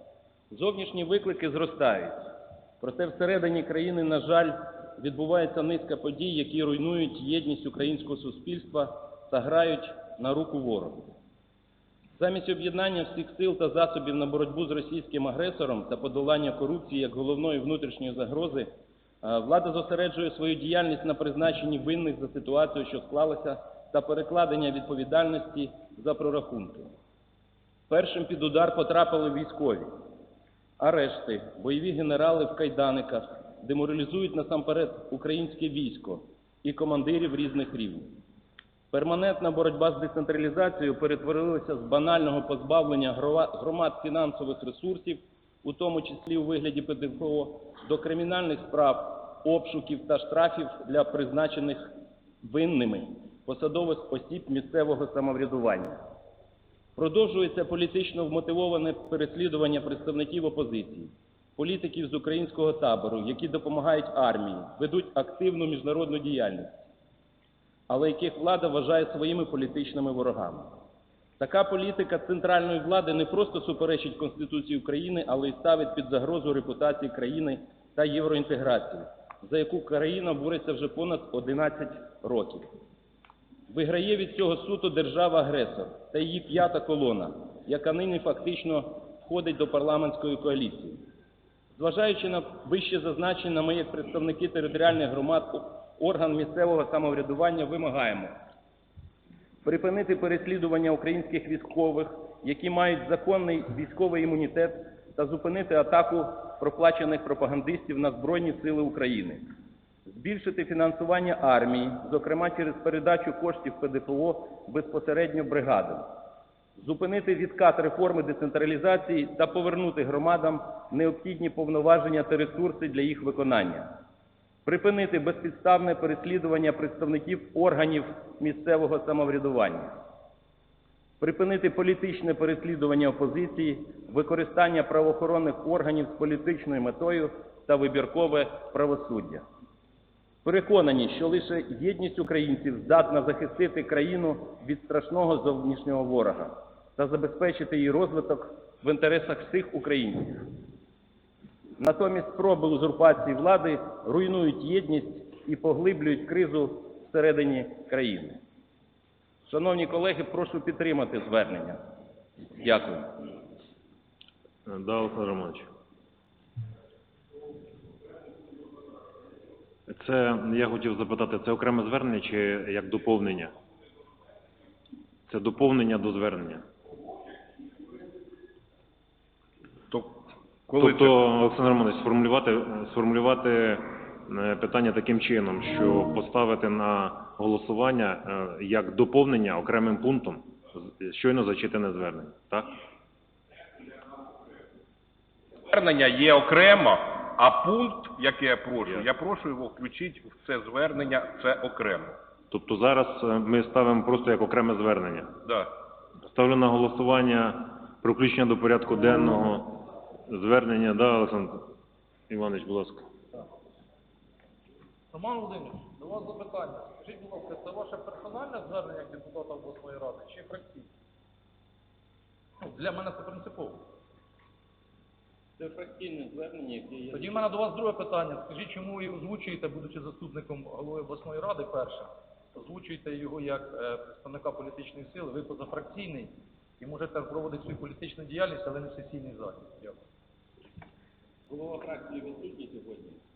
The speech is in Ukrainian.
Зовнішні виклики зростають. Проте всередині країни, на жаль, відбувається низка подій, які руйнують єдність українського суспільства та грають на руку ворогу. Замість об'єднання всіх сил та засобів на боротьбу з російським агресором та подолання корупції як головної внутрішньої загрози, е, влада зосереджує свою діяльність на призначенні винних за ситуацію, що склалася, та перекладення відповідальності за прорахунки. Першим під удар потрапили військові. Арешти, бойові генерали в кайданиках деморалізують насамперед українське військо і командирів різних рівнів. Перманентна боротьба з децентралізацією перетворилася з банального позбавлення громад фінансових ресурсів, у тому числі у вигляді ПДФО, до кримінальних справ, обшуків та штрафів для призначених винними посадових осіб місцевого самоврядування. Продовжується політично вмотивоване переслідування представників опозиції, політиків з українського табору, які допомагають армії, ведуть активну міжнародну діяльність, але яких влада вважає своїми політичними ворогами. Така політика центральної влади не просто суперечить Конституції України, але й ставить під загрозу репутації країни та євроінтеграцію, за яку країна бореться вже понад 11 років. Виграє від цього суто держава-агресор та її п'ята колона, яка нині фактично входить до парламентської коаліції. Зважаючи на вище зазначення, ми, як представники територіальних громад, орган місцевого самоврядування, вимагаємо припинити переслідування українських військових, які мають законний військовий імунітет, та зупинити атаку проплачених пропагандистів на Збройні Сили України, збільшити фінансування армії, зокрема через передачу коштів ПДФО безпосередньо бригадам, зупинити відкат реформи децентралізації та повернути громадам необхідні повноваження та ресурси для їх виконання, припинити безпідставне переслідування представників органів місцевого самоврядування, припинити політичне переслідування опозиції, використання правоохоронних органів з політичною метою та вибіркове правосуддя. Переконані, що лише єдність українців здатна захистити країну від страшного зовнішнього ворога та забезпечити її розвиток в інтересах всіх українців. Натомість спроби узурпації влади руйнують єдність і поглиблюють кризу всередині країни. Шановні колеги, прошу підтримати звернення. Дякую. Да, Олександр Романович. Це, я хотів запитати, це окреме звернення чи як доповнення? Це доповнення до звернення. Коли Тобто, Олександр Романович, сформулювати, сформулювати е, питання таким чином, що поставити на голосування е, як доповнення окремим пунктом щойно зачитане звернення. Так? звернення є окремо, А пункт, який я прошу, Я- я прошу його включити в це звернення, це окремо. Тобто зараз е, ми ставимо просто як окреме звернення. Да. Ставлю на голосування про включення до порядку денного звернення. Да, Олександр Іванович, будь ласка. Роман Володимирович, до вас запитання. Скажіть, будь ласка, це ваше персональне звернення як депутата обласної ради чи фракційне? Ну, для мене це принципово. Це фракційне звернення, яке є. Тоді в мене до вас друге питання. Скажіть, чому ви озвучуєте, будучи заступником голови обласної ради, перше, озвучуєте його як е, представника політичної сили, ви позафракційний і можете проводити свою політичну діяльність, але не в сесійній залі. Дякую. Голова фракції відсутній сьогодні.